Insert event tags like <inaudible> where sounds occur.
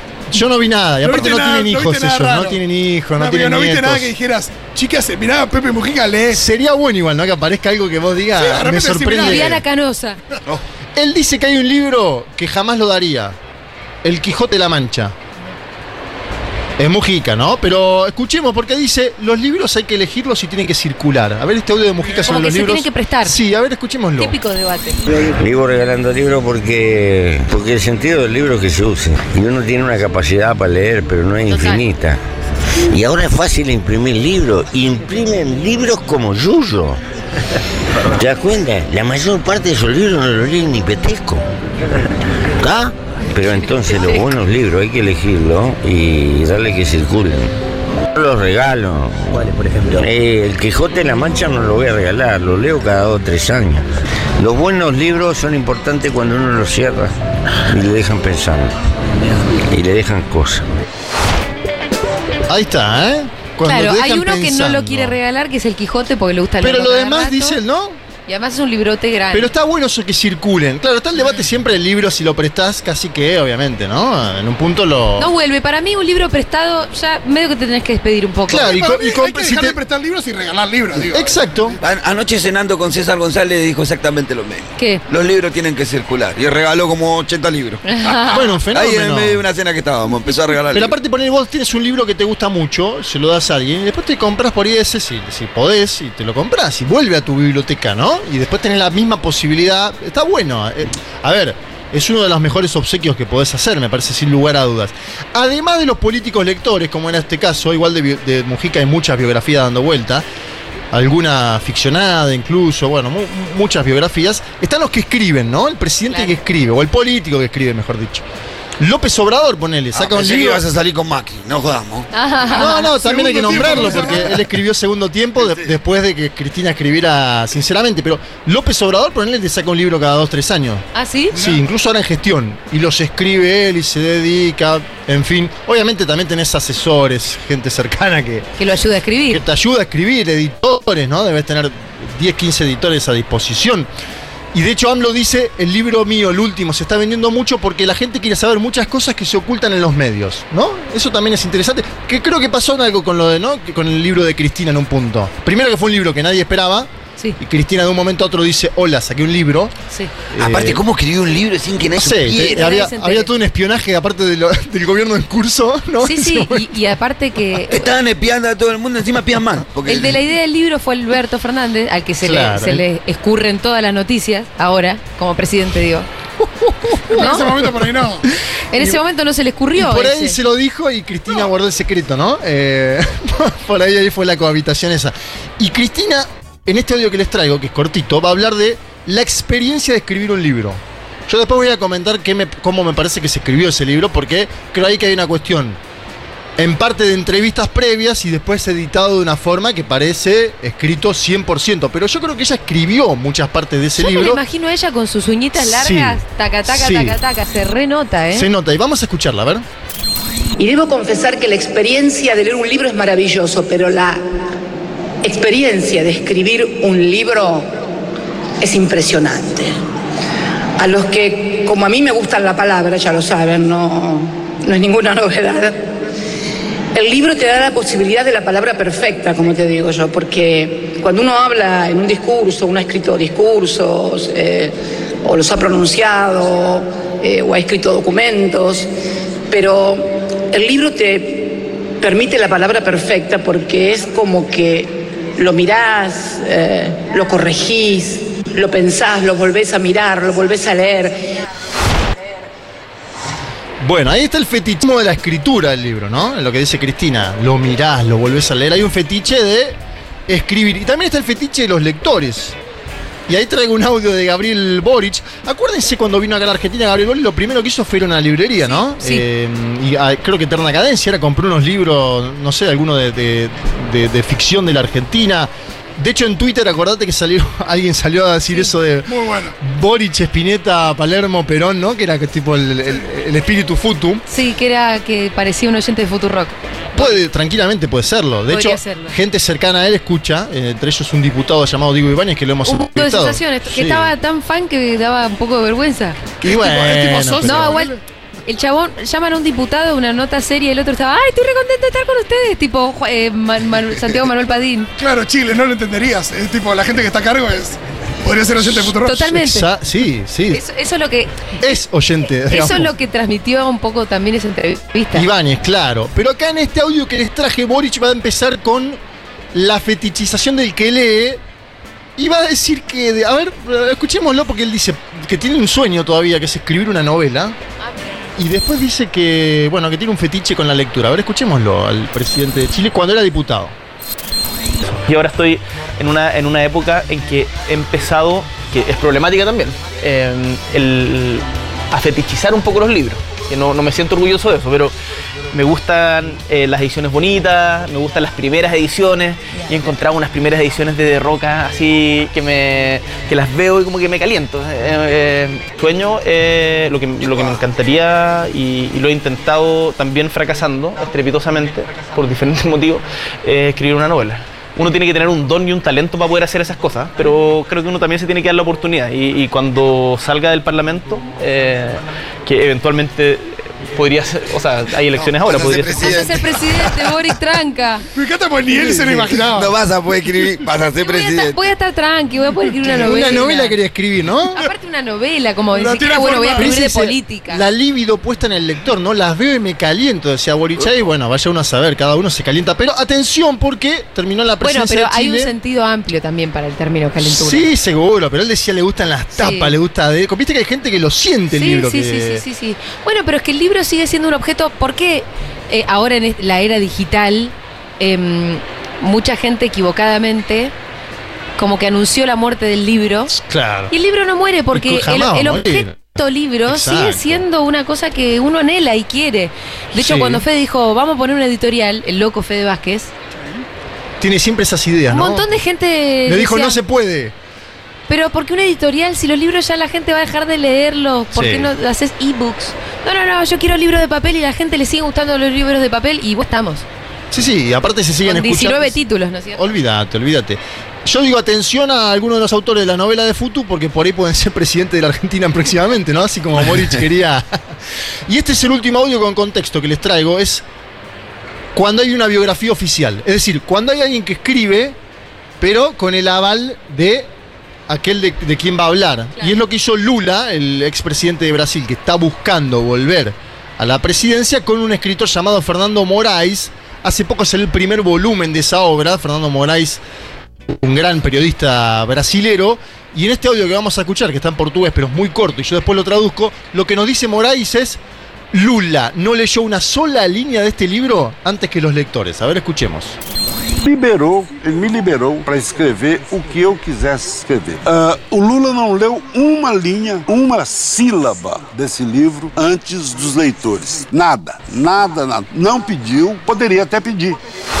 Yo no vi nada, y No aparte viste no, nada, tienen no hijos viste nada ellos, no raro. tienen hijos, No, no, Ah, pero tienen no viste nada que nietos. dijeras, chicas, mirá, Pepe Mujica lee. Sería bueno igual, ¿no? Que aparezca algo que vos digas, "Ah, Sí, de repente me decís, sorprende. mirá, Viviana Canosa. Él dice que hay un libro que jamás lo daría. El Quijote de la Mancha. Es Mujica, ¿no? Pero escuchemos porque dice, los libros hay que elegirlos y tienen que circular. A ver este audio de Mujica sobre Como que los se libros. tienen que prestar. Sí, a ver, escuchémoslo. Típico debate. Vivo regalando libros porque, porque el sentido del libro es que se use. Y uno tiene una capacidad para leer, pero no es Total. infinita. Y ahora es fácil imprimir libros. Imprimen libros como Yuyo. ¿Te das cuenta? La mayor parte de esos libros no los leen ni petesco. ¿Está? Pero entonces los buenos libros hay que elegirlos y darle que circulen. Yo Los regalo. ¿Cuáles, por ejemplo? el Quijote de la Mancha no lo voy a regalar, lo leo cada dos o tres años. Los buenos libros son importantes cuando uno los cierra y le dejan pensando. Y le dejan cosas. Ahí está, ¿eh? Cuando claro, te hay dejan uno que no pensando. lo quiere regalar, que es el Quijote, porque le gusta Pero leerlo lo cada demás rato. dice él, ¿no? Y además es un librote grande. Pero está bueno eso que circulen. Claro, está el debate siempre del libro si lo prestás, casi que, obviamente, ¿no? En un punto lo. No vuelve. Para mí, un libro prestado, ya medio que te tenés que despedir un poco. Claro, y, Para co- mí y hay compre- que si dejar te- de prestar libros y regalar libros, digo. Exacto. An- Anoche cenando con César González dijo exactamente lo mismo. ¿Qué? Los libros tienen que circular. Y regaló como 80 libros. <laughs> Bueno, un Ahí en el medio de fenómeno. una cena que estábamos, empezó a regalar. Pero libros. aparte, poner vos tienes un libro que te gusta mucho, se lo das a alguien, y después te compras por ahí ese, si, si podés, y te lo compras, y vuelve a tu biblioteca, ¿no? Y después tenés la misma posibilidad. Está bueno. Eh, a ver. Es uno de los mejores obsequios que podés hacer, me parece, sin lugar a dudas. Además de los políticos lectores, como en este caso, igual de, bi- de Mujica hay muchas biografías dando vuelta, alguna ficcionada incluso, bueno, mu- muchas biografías, están los que escriben, ¿no? El presidente Claro. que escribe, o el político que escribe, mejor dicho. López Obrador, ponele, Ah, saca un pensé que libro. ibas a salir con Macri, no jodamos. No, no, también hay que Segundo nombrarlo tiempo, porque él escribió segundo tiempo de- después de que Cristina escribiera sinceramente, pero López Obrador, ponele, te saca un libro cada dos, tres años. ¿Ah, sí? Sí, incluso ahora en gestión. Y los escribe él y se dedica, en fin. Obviamente también tenés asesores, gente cercana que, Que lo ayuda a que escribir. te ayuda a escribir, editores, ¿no? Debes tener 10, 15 editores a disposición. Y de hecho AMLO dice, el libro mío, el último, se está vendiendo mucho porque la gente quiere saber muchas cosas que se ocultan en los medios, ¿no? Eso también es interesante. Que creo que pasó en algo con lo de, ¿no? Que Con el libro de Cristina en un punto. Primero que fue un libro que nadie esperaba. Sí, Y Cristina de un momento a otro dice, hola, saqué un libro. sí. Aparte, Eh, ¿cómo escribió un libro sin que nadie No sé, supiera? te- había, nadie se entere. había todo un espionaje aparte de lo- del gobierno en curso, ¿no? Sí, <laughs> sí, y, y aparte que. Estaban espiando a todo el mundo, encima espían más. Porque El de la idea del libro fue Alberto Fernández, al que se, Claro. le, se le escurren todas las noticias, ahora, como presidente, digo. En ese ¿No? momento por ahí no. En ese momento no se le Y escurrió. <laughs> por ahí ese. se lo dijo y Cristina guardó el secreto, ¿no? Eh, <laughs> por ahí, ahí fue la cohabitación esa. Y Cristina, en este audio que les traigo, que es cortito, va a hablar de la experiencia de escribir un libro. Yo después voy a comentar qué me- cómo me parece que se escribió ese libro, porque creo ahí que hay una cuestión. En parte de entrevistas previas y después editado de una forma que parece escrito 100%. Pero yo creo que ella escribió muchas partes de ese Yo me la libro. imagino a ella con sus uñitas Sí. largas, taca, taca, Sí. taca, taca. Se renota, ¿eh? Se nota, y vamos a escucharla, a ver. Y debo confesar que la experiencia de leer un libro es maravilloso, pero la experiencia de escribir un libro es impresionante. a los que, como a mí me gustan la palabra, ya lo saben, no, no es ninguna <laughs> novedad. El libro te da la posibilidad de la palabra perfecta, como te digo yo, porque cuando uno habla en un discurso, uno ha escrito discursos, eh, o los ha pronunciado, eh, o ha escrito documentos, pero el libro te permite la palabra perfecta porque es como que lo mirás, eh, lo corregís, lo pensás, lo volvés a mirar, lo volvés a leer. Bueno, ahí está el fetichismo de la escritura del libro, ¿no? En lo que dice Cristina, lo mirás, lo volvés a leer. Hay un fetiche de escribir. Y también está el fetiche de los lectores. Y ahí traigo un audio de Gabriel Boric. Acuérdense cuando vino acá a la Argentina Gabriel Boric, lo primero que hizo fue ir a una librería, ¿no? sí. Eh, y ah, creo que Eterna Cadencia era, compró unos libros, no sé, alguno de, de- de- de ficción de la Argentina. De hecho, en Twitter, acordate que salió, <laughs> alguien salió a decir eso de Muy bueno. Boric, Espineta, Palermo, Perón, ¿no? Que era que tipo el, el- el espíritu futum. Sí, que era que parecía un oyente de Futurock. Puede, tranquilamente puede serlo. De Podría hecho, serlo. gente cercana a él escucha, eh, entre ellos un diputado llamado Diego Ibáñez, que lo hemos Un poco de entrevistado. sensaciones, que Sí. estaba tan fan que daba un poco de vergüenza. <laughs> Y bueno, tipo pero- socio. No, igual. El chabón llaman a un diputado, una nota seria, y el otro estaba, ¡ay, estoy re contento de estar con ustedes! Tipo Ju- eh, Man- Manu- Santiago Manuel Padín. Claro, Chile, no lo entenderías. Es tipo, la gente que está a cargo es. Podría ser oyente de Futuro. Totalmente. Exa- sí, sí. Eso, eso es lo que Es oyente. eso es digamos. lo que transmitió un poco también esa entrevista. Ibáñez, claro. Pero acá en este audio que les traje, Boric va a empezar con la fetichización del que lee. Y va a decir que. de- a ver, escuchémoslo porque él dice que tiene un sueño todavía, que es escribir una novela. Ah, Y después dice que. Bueno, que tiene un fetiche con la lectura. A ver, escuchémoslo al presidente de Chile cuando era diputado. Y ahora estoy en una, en una época en que he empezado, que es problemática también, eh, el, a fetichizar un poco los libros. Que no, no me siento orgulloso de eso, pero me gustan eh, las ediciones bonitas, me gustan las primeras ediciones. Y he encontrado unas primeras ediciones de De Roca así que, me, que las veo y como que me caliento. Eh, eh, sueño, eh, lo, que, lo que me encantaría y, y lo he intentado también fracasando estrepitosamente por diferentes <laughs> motivos, eh, escribir una novela uno tiene que tener un don y un talento para poder hacer esas cosas, pero creo que uno también se tiene que dar la oportunidad. Y, y cuando salga del Parlamento, eh, que eventualmente podría ser, o sea, hay elecciones ahora, vas a ser podría ser. presidente. Vas a ser presidente, Boric Tranca. Me encanta porque pues, ni él se lo imaginaba. No vas a poder escribir, vas a ser Voy a, estar, presidente. voy a estar tranqui, voy a poder escribir una novela. Una novela quería escribir, ¿no? Aparte una novela, como No decir, tiene ah, bueno, voy a forma. Pero escribir de ese- política. La libido puesta en el lector, ¿no? Las veo y me caliento, decía Boricha. Y bueno, vaya uno a saber, cada uno se calienta. Pero atención, porque terminó la bueno, presidencia pero de hay un Chile. sentido amplio también para el término calentura. Sí, seguro, pero él decía le gustan las Sí. tapas, le gusta de. Viste que hay gente que lo siente el Sí, libro. sí, que- sí, sí, sí, sí. Bueno, pero es que el libro sigue siendo un objeto. ¿Por qué eh, ahora en est- la era digital em, mucha gente equivocadamente como que anunció la muerte del libro? Claro. Y el libro no muere porque el, Jamás va a el morir. objeto libro Exacto. sigue siendo una cosa que uno anhela y quiere. De hecho, Sí. cuando Fede dijo, vamos a poner una editorial, el loco Fede Vázquez, Tiene siempre esas ideas, un ¿no? montón de gente Le dijo, decía, no se puede. pero ¿por qué una editorial? Si los libros ya la gente va a dejar de leerlos, ¿por Sí. qué no haces ebooks? No, no, no, yo quiero libros de papel y la gente le sigue gustando los libros de papel y vos estamos. Sí, sí, y aparte se siguen Con 19 escuchando. títulos, ¿no es cierto? Olvídate, olvídate. Yo digo atención a algunos de los autores de la novela de Futu porque por ahí pueden ser presidente de la Argentina <laughs> próximamente, ¿no? Así como Boric quería. Y este es el último audio con contexto que les traigo, es cuando hay una biografía oficial. Es decir, cuando hay alguien que escribe, pero con el aval de aquel de, de quien va a hablar. Y es lo que hizo Lula, el expresidente de Brasil, que está buscando volver a la presidencia con un escritor llamado Fernando Moraes. Hace poco salió el primer volumen de esa obra, Fernando Moraes, un gran periodista brasilero. Y en este audio que vamos a escuchar, que está en portugués, pero es muy corto, y yo después lo traduzco, lo que nos dice Moraes es, Lula no leyó una sola línea de este libro antes que los lectores. A ver, escuchemos. liberou, ele me liberou para escrever o que eu quisesse escrever. Ah, o Lula não leu uma linha, uma sílaba desse livro antes dos leitores. Nada, nada, nada. Não pediu, poderia até pedir.